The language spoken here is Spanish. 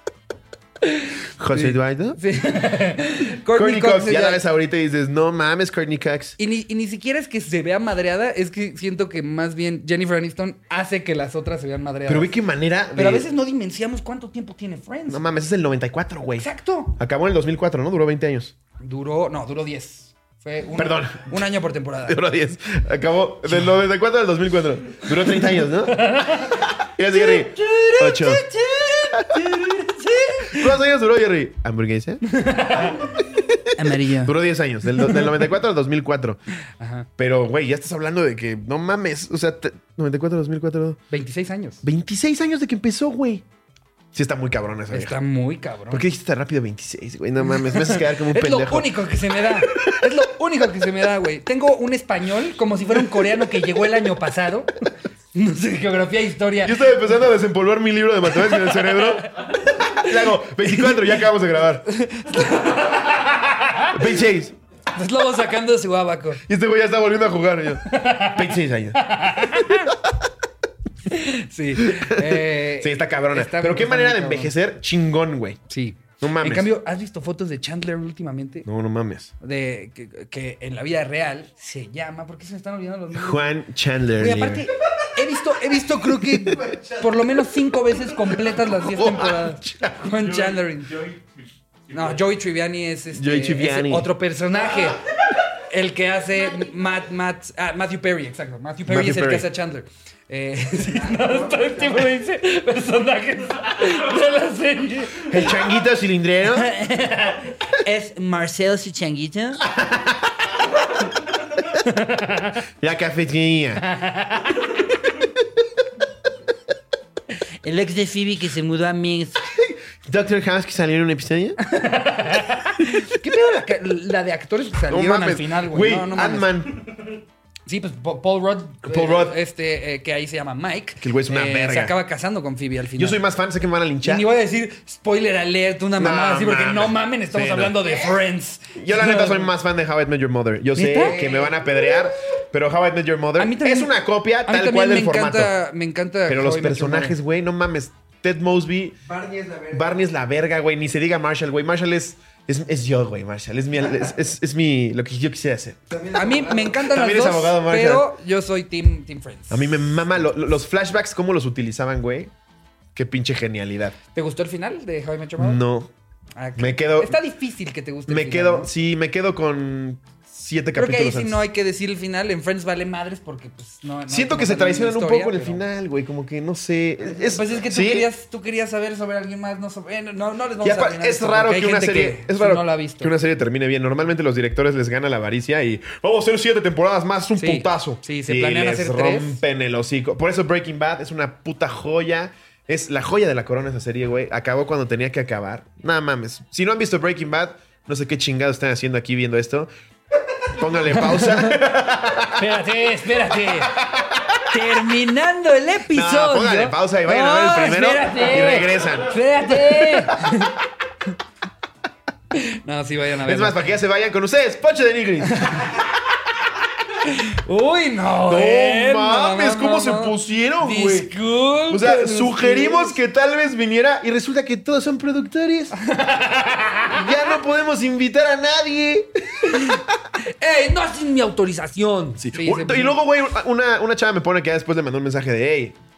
José Eduardo. Sí. Courtney Cox, ya la ella- ves ahorita y dices, no mames, Courtney Cox. Y ni, y ni siquiera es que se vea madreada, es que siento que más bien Jennifer Aniston hace que las otras se vean madreadas. Pero ve qué manera. de- Pero a veces no dimensionamos cuánto tiempo tiene Friends. No mames, es el 94, güey. Exacto. Acabó en el 2004, ¿no? Duró 20 años. Duró, no, duró 10. Fue un, Perdón. un año por temporada. Duró 10. Acabó del 94 al 2004. Duró 30 años, ¿no? Y así, Jerry. 8. ¿Cuántos años duró, Jerry? ¿Hamburguesa? Amarillo. Duró 10 años, del, do- del 94 al 2004. Ajá. Pero, güey, ya estás hablando de que no mames. O sea, te- 94, 2004, 26 años. 26 años de que empezó, güey. Sí, está muy cabrón esa vieja. Está muy cabrón. ¿Por qué dijiste tan rápido 26, güey? No mames, me haces quedar como un es pendejo. lo único que se me da. Es lo único que se me da, güey. Tengo un español como si fuera un coreano que llegó el año pasado. No sé, geografía, e historia. Yo estaba empezando a desempolvar mi libro de matemáticas en el cerebro. Y le hago, 24, ya acabamos de grabar. 26. Es lobo sacando de su abaco. Y este güey ya está volviendo a jugar. y yo, 26 años. Sí. Eh, Sí, está cabrona. está- Pero qué está manera muy de cabrón. envejecer chingón, güey. Sí. No mames. En cambio, ¿has visto fotos de Chandler últimamente? No, no mames. De que, que en la vida real se llama. ¿Por qué se me están olvidando los nombres? Juan Chandler. Güey, aparte, he visto, he visto, creo que por lo menos cinco veces completas las Oh, 10 ah, temporadas. Juan Chandler. Joey- No, Joey Triviani es, este, Joey Tribbiani. es otro personaje. El que hace Matt, Matt, ah, Matthew Perry, exacto. Matthew Perry Matthew es el Perry. que hace a Chandler. Eh, sí, no, todo el tiempo me dice personajes de la serie. El changuito cilindrero. Es Marcel su changuito. La cafetería. El ex de Phoebe que se mudó a Minsk. Doctor House que salió en un episodio. ¿Qué pedo la, que- la de actores que salieron al final, güey? No, no mames. Ant-Man. Sí, pues Pa- Paul Rudd. Paul Rudd. Este, eh, que ahí se llama Mike. eh, Que el güey es una verga. Se acaba casando con Phoebe al final. Yo soy más fan, sé que me van a Y linchar. ni voy a decir spoiler alert, una No, mamada así, porque mames. no mamen, estamos Sí, no. hablando de Friends. Yo la neta soy más fan de How I Met Your Mother. Yo sé ¿Neta? que me van a pedrear, pero How I Met Your Mother A mí también- es una a copia mí tal también cual me del formato. Encanta, me encanta. Pero los How I Met Your Mother. personajes, güey, no mames. Ted Mosby, Barney es la verga. Barney es la verga, güey. Ni se diga Marshall, güey. Marshall es Es, es yo, güey, Marshall. Es mi, es, es- es mi, lo que yo quisiera hacer. También A mí me encantan las También dos, es abogado, Ah. Marshall. pero yo soy Team, team Friends. A mí me mama lo- lo- los flashbacks, cómo los utilizaban, güey. Qué pinche genialidad. ¿Te gustó el final de Jaime Chomado? No. me quedo- Ah, Está difícil que te guste el Me final, quedo, ¿no? sí, me quedo con siete Creo que ahí capítulos sí antes. no hay que decir el final. En Friends vale madres porque pues no. no Siento no que se sale una traicionan un historia, poco en el pero- final, güey. Como que no sé. Es, Pues es que tú, sí, querías, tú querías saber sobre alguien más, no sobre. eh, No, no, no les vamos y a apa- arruinar es esto, raro porque hay que una gente serie que es raro no la ha visto. que una serie termine bien. Normalmente los directores les gana la avaricia y vamos a hacer siete temporadas más, es un Sí. putazo. Sí, se y planean les hacer tres. rompen el hocico. Por eso Breaking Bad es una puta joya. Es la joya de la corona esa serie, güey. Acabó cuando tenía que acabar. Nada mames. Si no han visto Breaking Bad, no sé qué chingados están haciendo aquí viendo esto. Pónganle pausa. Espérate, espérate. Terminando el episodio. póngale pausa y vayan a ver el primero y regresan. Espérate. No, sí, vayan a ver. es más, para que ya se vayan con ustedes, Ponche de Nigris. Uy, no. No eh, mames, no, ¿cómo no, se no. pusieron, güey? Disculpen O sea, ustedes. sugerimos que tal vez viniera y resulta que todos son productores. ya no podemos invitar a nadie. ¡Ey, no sin mi autorización! Sí, U- se y puso- luego, güey, una, una chava me pone que ya después le mandó un mensaje de, hey,